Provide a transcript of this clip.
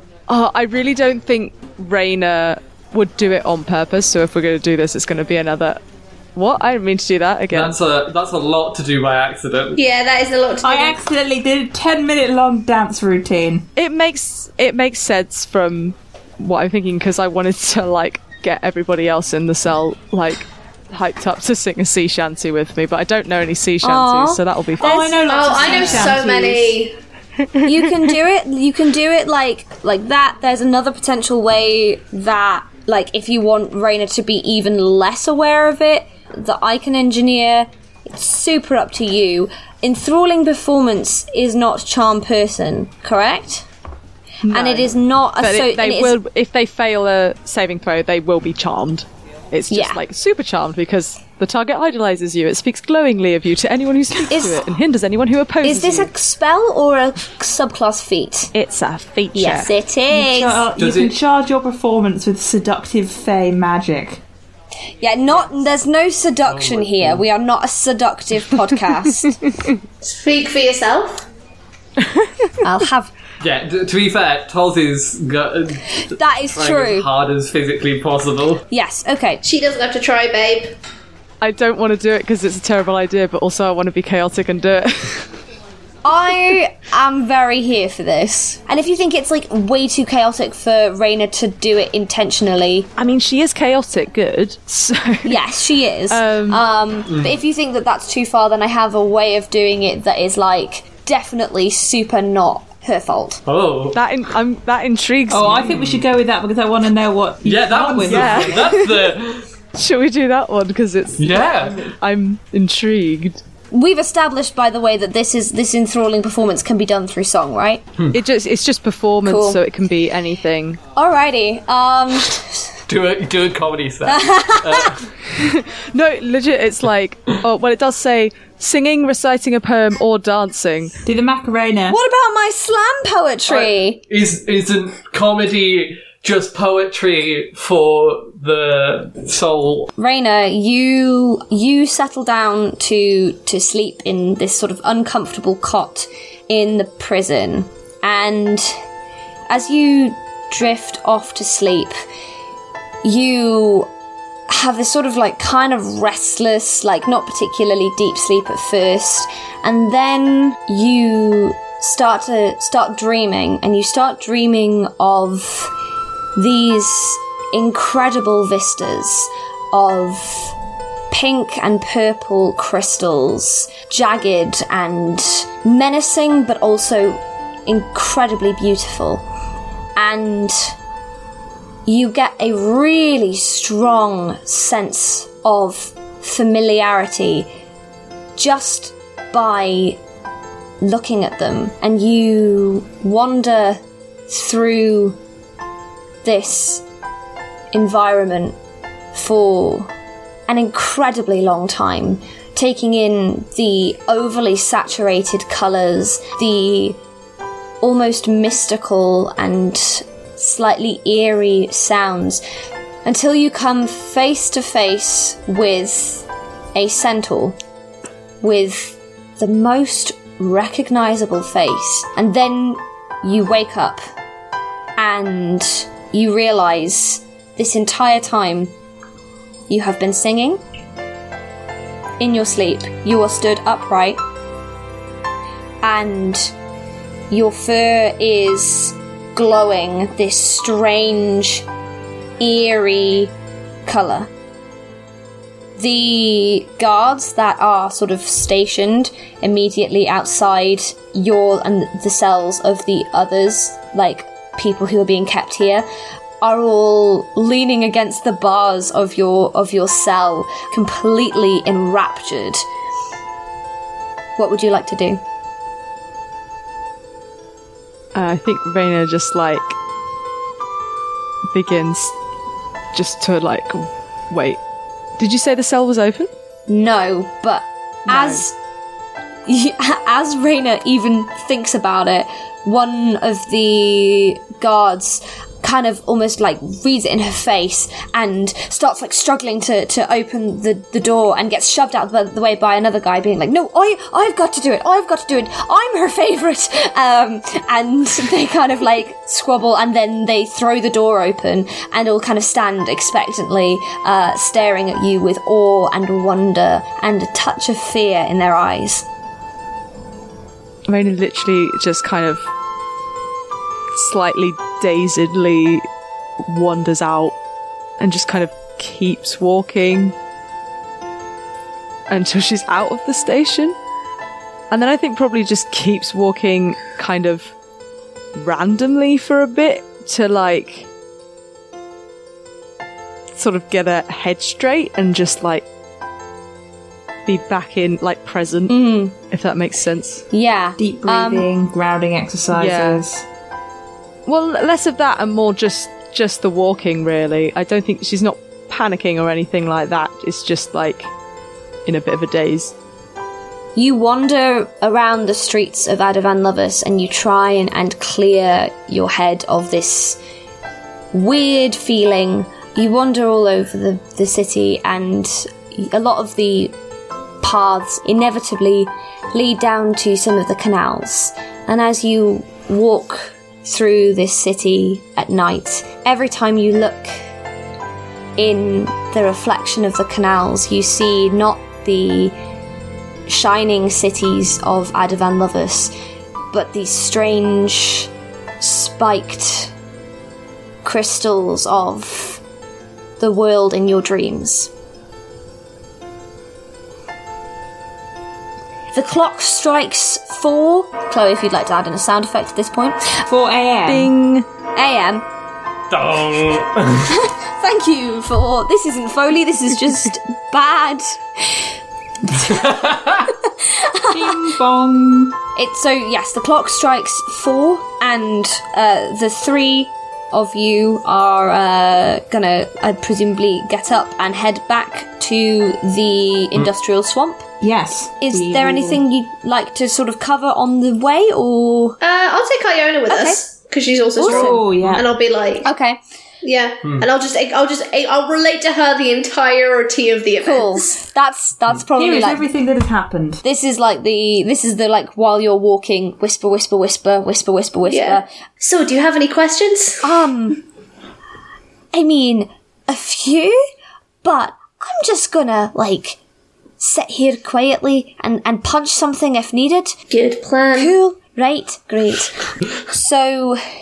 uh, i really don't think Raina would do it on purpose so if we're going to do this it's going to be another what i didn't mean to do that again That's a that's a lot to do by accident. Yeah, that is a lot to do. I accidentally did a ten minute long dance routine. it makes it makes sense from what i'm thinking because i wanted to like get everybody else in the cell like hyped up to sing a sea shanty with me but i don't know any sea shanties so that'll be fun Oh, I know lots oh, of I know sea so shanties. many. you can do it you can do it like like that there's another potential way that like if you want Raina to be even less aware of it that I can engineer it's super up to you enthralling performance is not charm person correct and it is not but a so and it, they it is- will if they fail a saving throw they will be charmed it's just Yeah. like super charmed because the target idolizes you it speaks glowingly of you to anyone who speaks Is- to it and hinders anyone who opposes is this you. a spell or a subclass feat it's a feature yes it is Char- you Does can it- charge your performance with seductive fey magic. yeah not there's no seduction here we are not a seductive podcast Speak for yourself. I'll have Yeah, d- to be fair, Toz is go- that is trying true as hard as physically possible. yes okay She doesn't have to try, babe. i don't want to do it because it's a terrible idea but also i want to be chaotic and do it I am very here for this. And if you think it's like way too chaotic for Raina to do it intentionally, i mean she is chaotic good so yes, she is. Um, Um, But if you think that that's too far, then I have a way of doing it that is like definitely super not her fault. Oh, that in, I'm, that intrigues Oh, I think we should go with that because I want to know what. you yeah, come that up was with. the, Yeah. that's the me should we do that one because it's yeah. i'm intrigued We've established, by the way, that this is this enthralling performance can be done through song, right? it just it's just performance Cool. so it can be anything Alrighty. Um, Do a do a comedy set. No, legit, it's like, oh, well, it does say singing, reciting a poem, or dancing. Do the Macarena. what about my slam poetry? Is isn't comedy just poetry for the soul? Raina, you you settle down to to sleep in this sort of uncomfortable cot in the prison. And as you drift off to sleep, you have this sort of like kind of restless, like not particularly deep sleep at first, and then you start to start dreaming and you start dreaming of these incredible vistas of pink and purple crystals, jagged and menacing, but also incredibly beautiful. And you get a really strong sense of familiarity just by looking at them, and you wander through this environment for an incredibly long time, taking in the overly saturated colours, the almost mystical and slightly eerie sounds, until you come face to face with a centaur with the most recognisable face, and then you wake up and you realize this entire time you have been singing. In your sleep, you are stood upright, and your fur is glowing this strange, eerie color. The guards that are sort of stationed immediately outside your and the cells of the others, like people who are being kept here, are all leaning against the bars of your of your cell, completely enraptured. What would you like to do? Uh, I think Raina just like begins just to like wait. Did you say the cell was open? No, but as as Raina even thinks about it, one of the guards kind of almost like reads it in her face and starts like struggling to, to open the, the door and gets shoved out the, the way by another guy being like no I I've got to do it I've got to do it I'm her favorite um, and they kind of like squabble and then they throw the door open and all kind of stand expectantly uh, staring at you with awe and wonder and a touch of fear in their eyes Raina literally just kind of slightly dazedly wanders out and just kind of keeps walking until she's out of the station. And then I think probably just keeps walking kind of randomly for a bit to like sort of get her head straight and just like be back in like present if that makes sense. yeah um, Deep Um, breathing, grounding exercises. Well, less of that and more just just the walking really. I don't think she's not panicking or anything like that. It's just like in a bit of a daze. You wander around the streets of Adavan Lovers and you try and, and clear your head of this weird feeling. You wander all over the, the city, and a lot of the paths inevitably lead down to some of the canals. And as you walk through this city at night, every time you look in the reflection of the canals, you see not the shining cities of Adavan Lovers, but these strange, spiked crystals of the world in your dreams. The clock strikes four. Chloe, if you'd like to add in a sound effect at this point. 4 a.m. Ding. AM. Dong. Thank you for. This isn't Foley, this is just bad. Bing bong. It, so yes, the clock strikes four, and uh, the three of you are uh, gonna uh, presumably get up and head back to the industrial swamp. Yes. Is Mm. We there will- anything you'd like to sort of cover on the way, or Uh, I'll take Iona with us because she's also strong, Oh, yeah. and I'll be like, okay, yeah, Hmm. and I'll just, I'll just, I'll relate to her the entirety of the cool. events. That's that's probably Here is like everything that has happened. this is like the this is the like while you're walking, whisper, whisper, whisper, whisper, whisper, whisper. Yeah. So, do you have any questions? Um, I mean, a few, but I'm just gonna, like, sit here quietly and, and punch something if needed. Good plan. Cool, right, great. so,